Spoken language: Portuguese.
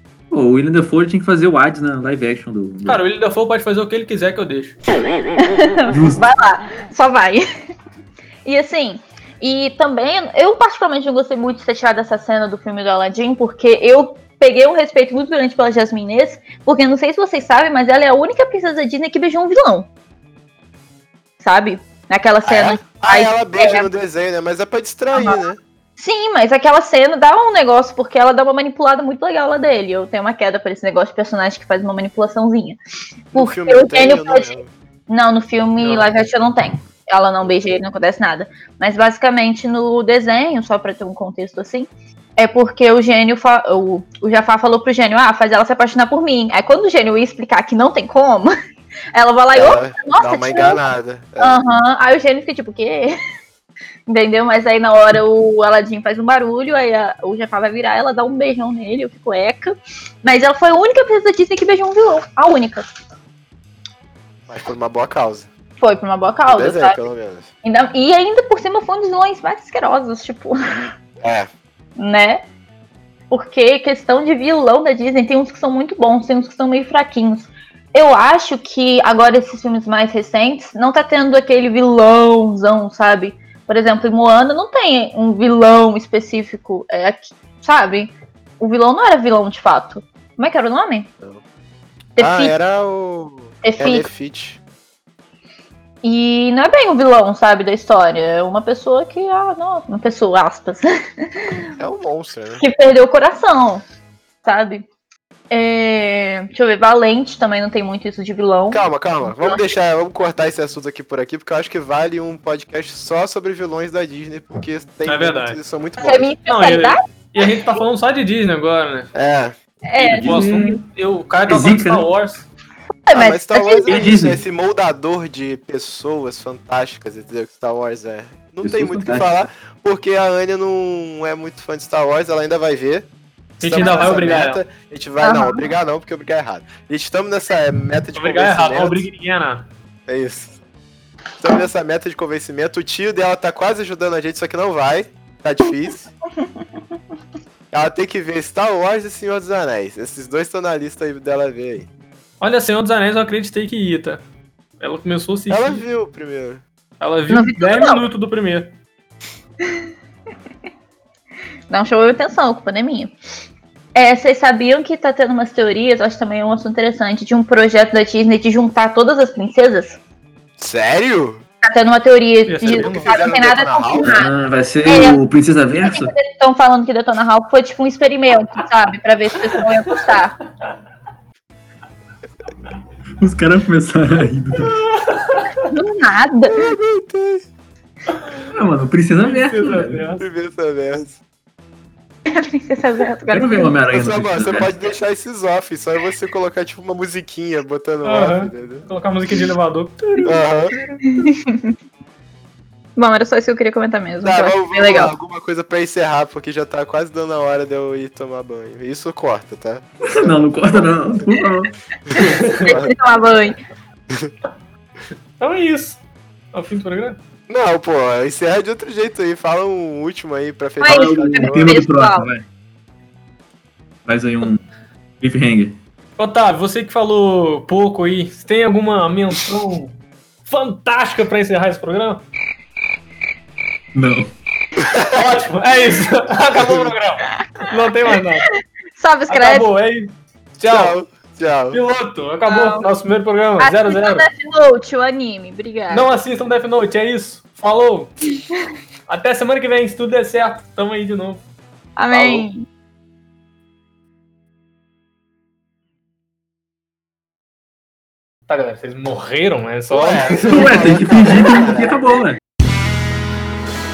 Pô, o William Defoe tinha que fazer o Hades na live action do. do- Cara, o William Dafoe pode fazer o que ele quiser que eu deixo. Justo. Vai lá, só vai. E assim, e também, eu particularmente não gostei muito de ter tirado essa cena do filme do Aladdin, porque eu peguei um respeito muito grande pela Jasmine Inês, porque não sei se vocês sabem, mas ela é a única princesa Disney que beijou um vilão. Sabe? Naquela cena. Ah, Ai, ela beija é. no desenho, né? Mas é pra distrair, né? Sim, mas aquela cena dá um negócio, porque ela dá uma manipulada muito legal lá dele. Eu tenho uma queda por esse negócio de personagem que faz uma manipulaçãozinha. No Porque filme o não tem, né? gênio eu não pode lembro. Não, no filme Não. live action não tem. Ela não beija ele, não acontece nada. Mas basicamente no desenho, só pra ter um contexto assim, é porque o gênio, fa- o, o Jafar falou pro gênio, ah, faz ela se apaixonar por mim. Aí quando o gênio ia explicar que não tem como, ela vai lá e, opa, Ela dá nossa, uma tirou. enganada. É. Aham. Aí o gênio fica tipo, o quê? Entendeu? Mas aí na hora o Aladim faz um barulho, aí a- o Jafar vai virar, ela dá um beijão nele, eu fico eca. Mas ela foi a única princesa Disney que beijou um vilão. A única. Mas por uma boa causa. Foi pra uma boa No causa, desenho, sabe? pelo menos. Ainda- e ainda por cima foi um dos vilões mais asquerosos, tipo, É. né? Porque questão de vilão da Disney, tem uns que são muito bons, tem uns que são meio fraquinhos. Eu acho que agora esses filmes mais recentes não tá tendo aquele vilãozão, sabe? Por exemplo, em Moana não tem um vilão específico, é, aqui, sabe? O vilão não era vilão de fato. Como é que era o nome? Não. Ah, Tefi, era o. Tefi. Elefit. E não é bem o vilão, sabe, da história. É uma pessoa que, ah, não, uma pessoa, aspas. É um monstro, né? que perdeu o coração, sabe? É, deixa eu ver, Valente também não tem muito isso de vilão. Calma, calma. Vamos deixar, vamos cortar esse assunto aqui por aqui, porque eu acho que vale um podcast só sobre vilões da Disney, porque tem É verdade. muitos e são muito Essa é a bons. minha Não, e, especialidade? e a gente tá falando só de Disney agora, né? É. É, Disney. Pô, assunto- eu, o cara tá falando de Zica, Star né? Wars. Ah, mas, mas Star a Wars gente- é Disney. isso, né? esse moldador de pessoas fantásticas, entendeu? Que Star Wars é. Não Pessoas tem muito o que falar, fantásticas. porque a Anya não é muito fã de Star Wars, ela ainda vai ver. A gente ainda vai nessa obrigar meta, A gente vai, não, obrigar não, porque obrigar é errado. A gente estamos nessa meta de Obrigado é errado, não convencimento. obrigue ninguém a nada. É isso. Estamos nessa meta de convencimento. O tio dela tá quase ajudando a gente, só que não vai. Tá difícil. Ela tem que ver Star Wars e Senhor dos Anéis. Esses dois estão na lista aí dela ver aí. Olha, Senhor dos Anéis, eu acreditei que ia, tá? Ela começou a assistir. Ela Ela, viu primeiro. viu Não vi 10 não. minutos do primeiro. Não chamou atenção, a culpa não é minha. É, vocês sabiam que tá tendo umas teorias, acho também um assunto interessante, de um projeto da Disney de juntar todas as princesas? Sério? Tá tendo uma teoria Ia de ser que bom. não tem nada Fizeram Detona confirmado. Ah, vai ser É. o Princesa Verso? Estão falando que Detona Ralph foi tipo um experimento, sabe? Pra ver se o pessoal ia gostar. Os caras começaram a rir. Do nada. Ah, mano, Princesa Verso. velho. né? Primeiro essa merda. Princesa Zelda, agora Quero ver o Homem-Aranha. no Só, mano, Princesa você Verso. pode deixar esses off, só é você colocar tipo uma musiquinha botando Aham. off, entendeu? Colocar a música de elevador. Aham. Bom, era só isso que eu queria comentar mesmo. que Tá, eu acho vamos, bem vamos lá, legal. alguma coisa pra encerrar, porque já tá quase dando a hora de eu ir tomar banho. Isso corta, tá? Não, não corta não. Não, corta, não. Deixa eu tomar banho. Então é isso. É o fim do programa? Não, pô, encerra de outro jeito aí. Fala um último aí pra fechar. Mas- o episódio. O tema do Pessoal. próximo, vai. Faz aí um cliffhanger. Otávio, você que falou pouco aí, você tem alguma menção fantástica pra encerrar esse programa? Não. Ótimo, é isso. Acabou o programa. Não tem mais nada. Salve os créditos. Acabou, é isso. Tchau. Tchau, tchau. Piloto, acabou Tchau. nosso primeiro programa. 0-0. Zero, Assistam zero. Death Note, o anime. Obrigada. Não assistam Death Note, é isso. Falou. Até semana que vem, se tudo der certo. Tamo aí de novo. Amém. Tá, galera, vocês morreram, é só. Ué, tem que fingir que- que acabou, ué.